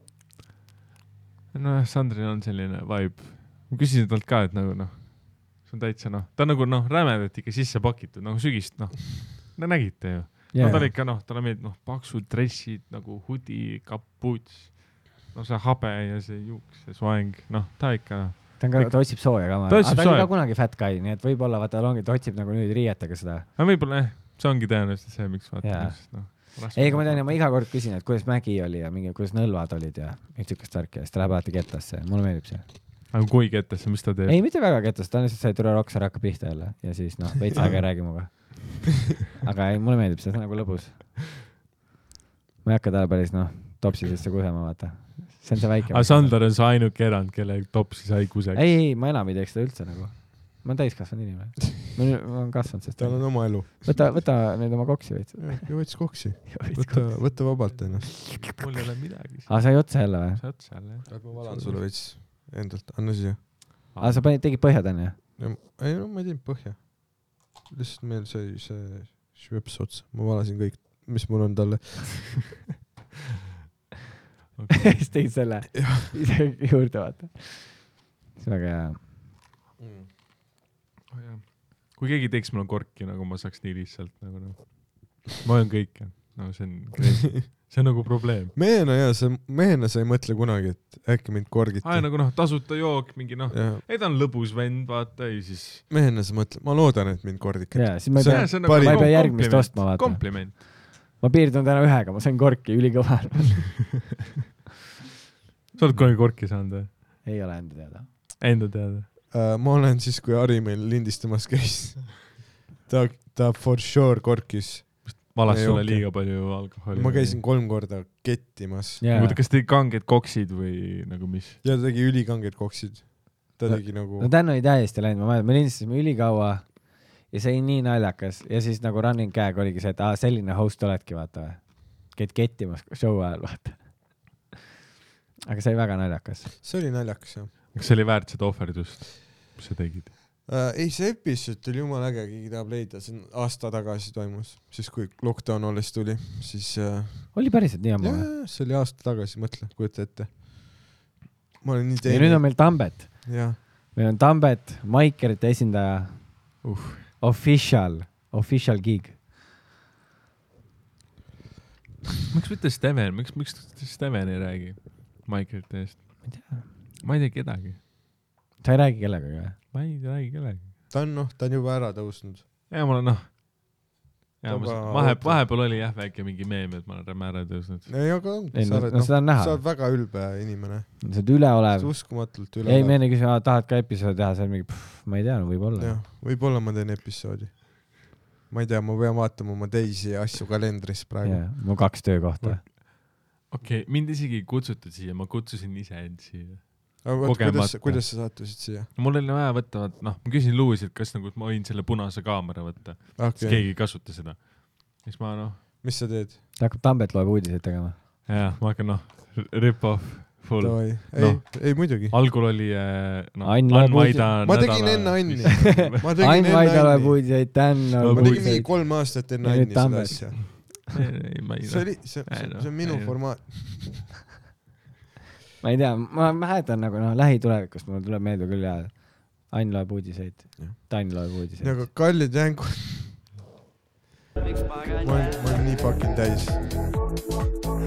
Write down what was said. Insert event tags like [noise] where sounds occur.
nojah , Sandril on selline vibe . ma küsisin talt ka , et nagu noh , see on täitsa noh , ta on nagu noh , rämedalt ikka sisse pakitud nagu sügist noh . no nägite ju yeah. . no tal ikka noh , talle meeldib noh , paksud dressid nagu hudi , kapuuts , no see habe ja see juuks ja soeng , noh , ta ikka noh , ta on ka , ta otsib sooja ka , ma Ta otsib arvan . ta oli sooja. ka kunagi fat guy , nii et võib-olla vaata , tal ongi , ta otsib nagu nüüd riietega seda . aga võib-olla jah , see ongi tõenäoliselt see , miks vaata Jaa. yeah. , noh . ei , aga ma tean ja ma iga kord küsin , et kuidas Mägi oli ja mingi , kuidas nõlvad olid ja mingit siukest värki ja siis ta läheb alati kettasse , mulle meeldib see . aga kui ketesse , mis ta teeb ? ei , mitte väga kettasse , ta on lihtsalt see tore rokksaar hakkab pihta jälle ja siis noh , veits aega ei räägi [laughs] minuga . aga ei , mulle meeldib see , see on nagu lõbus . ma ei hakka talle päris noh , topsi sisse kusema , vaata . see on see väike . aga Sander on see ainuke erand , kelle topsi sai kusagil . ei , ei , ma enam ei teeks seda üldse nagu . ma olen täiskasvanud inimene . ma nüüd- ma olen kasvanud sellest . tal on oma elu . võta , võta nüüd oma koksi veits . ja võttis koksi . võta , võta vabalt ennast . mul ei ole midagi . aa , sai otsa jälle või ? sa oled seal jah ? ma valan sulle veits endalt , anna siia . aa , sa panid , tegid põhjad [laughs] onju ? ei no ma ei teinud põhja . lihtsalt meil sai see šveps otsa , ma valasin kõik , mis mul on talle . siis tegid selle ise juurde vaata . see on väga hea . oh, . kui keegi teeks mulle korki , nagu ma saaks nii lihtsalt nagu noh , ma olen kõike , no see on , see on nagu probleem . [laughs] mehena ja sa , mehena sa ei mõtle kunagi , et äkki mind aa , korgiti . nagu noh , tasuta jook , mingi noh , ja ei ta on lõbus vend , vaata ja siis . mehena sa mõtled , ma loodan , et mind korditi . ja siis ma ei pea , parim- ma ei pea järgmist ostma vaata . nagu kompliment . ma piirdun täna ühega , ma sain korki ülikõva . [laughs] sa oled kunagi korki saanud või ? ei ole enda teada . Enda teada . Äh, ma olen siis , kui Ari meil lindistamas käis . ta , ta for sure korkis . valas Ei, sulle okei. liiga palju alkoholi . ma käisin . kolm korda kettimas ja, oota , no kas teil kanged koksid või nagu mis ? ja ta tegi ülikangeid koksid . ta No- tegi nagu , Dan oli täiesti läinud , ma mäletan , me lindistasime ülikaua ja see oli nii naljakas ja siis nagu running gag oligi see , et aa , selline host oledki , vaata või . käid kettimas show ajal , vaata . [laughs] aga see oli väga naljakas . see oli naljakas jah . kas see oli väärt seda ohverdust , mis sa tegid ? Äh, ei , see episood oli jumala äge , keegi tahab leida , see on aasta tagasi toimus , siis kui lockdown alles tuli , siis äh, oli päriselt nii ammu jah või ?, see oli aasta tagasi , mõtle , kujuta ette . ma olen nii ja nüüd on teinud , meil Tambet . jah . meil on Tambet , Maikerite esindaja Uh. . Official , official gig . miks mitte Steven , miks , miks ta Steven ei räägi Michaelite eest ? Ma ei tea . ma ei tea kedagi , sa ei räägi kellegagi või ? ma ei räägi kellegagi . ta on noh , ta on juba ära tõusnud . ja ma olen noh , ja ma Vaba saan , vahe , ootab. vahepeal oli jah väike mingi meem , et ma olen ära tõusnud . ei , aga ei sa no, oled no noh , seda on näha sa , oled väga ülbe inimene , sa oled üleolev . uskumatult ei , me üle . enne küsisime , tahad ka episoodi teha , see on mingi , ma ei tea , no võib-olla jah ., võib-olla ma teen episoodi . ma ei tea , ma pean vaatama oma teisi asju kalendris praegu . mul kaks töökohta . okei okay, , mind isegi ei kutsutud siia , ma kutsusin iseend siia . aga vot kuidas Kogemata. , kuidas sa sattusid siia ? mul oli vaja võtta , vaat noh , ma küsisin Luusilt , kas nagu ma võin selle punase kaamera võtta okay. , siis Ah, okei , keegi ei kasuta seda . siis ma noh , mis sa teed ? ta hakkab Tambet loeb uudiseid tegema . jah , ma hakkan noh , rip-off , full . davai , ei Noh. , ei muidugi . algul oli eh, noh , Ann Ann loeb Vaida . ma tegin enne Anni . [laughs] ma tegin Ain enne Vaida loeb Anni . uudiseid , Dan Ma loeb ma tegin mingi uudiseid . kolm aastat enne Ja Anni nüüd seda Tambet. asja . ei , ma ei see oli , see , Ei see noh, see on minu ei noh. formaat . ma ei tea , ma mäletan nagu noh , lähitulevikust mul tuleb meelde küll ja Ain loeb uudiseid Jah. , Dan loeb uudiseid aga . Nagu kallid jänkud , miks ma ma olen , ma olen nii fucking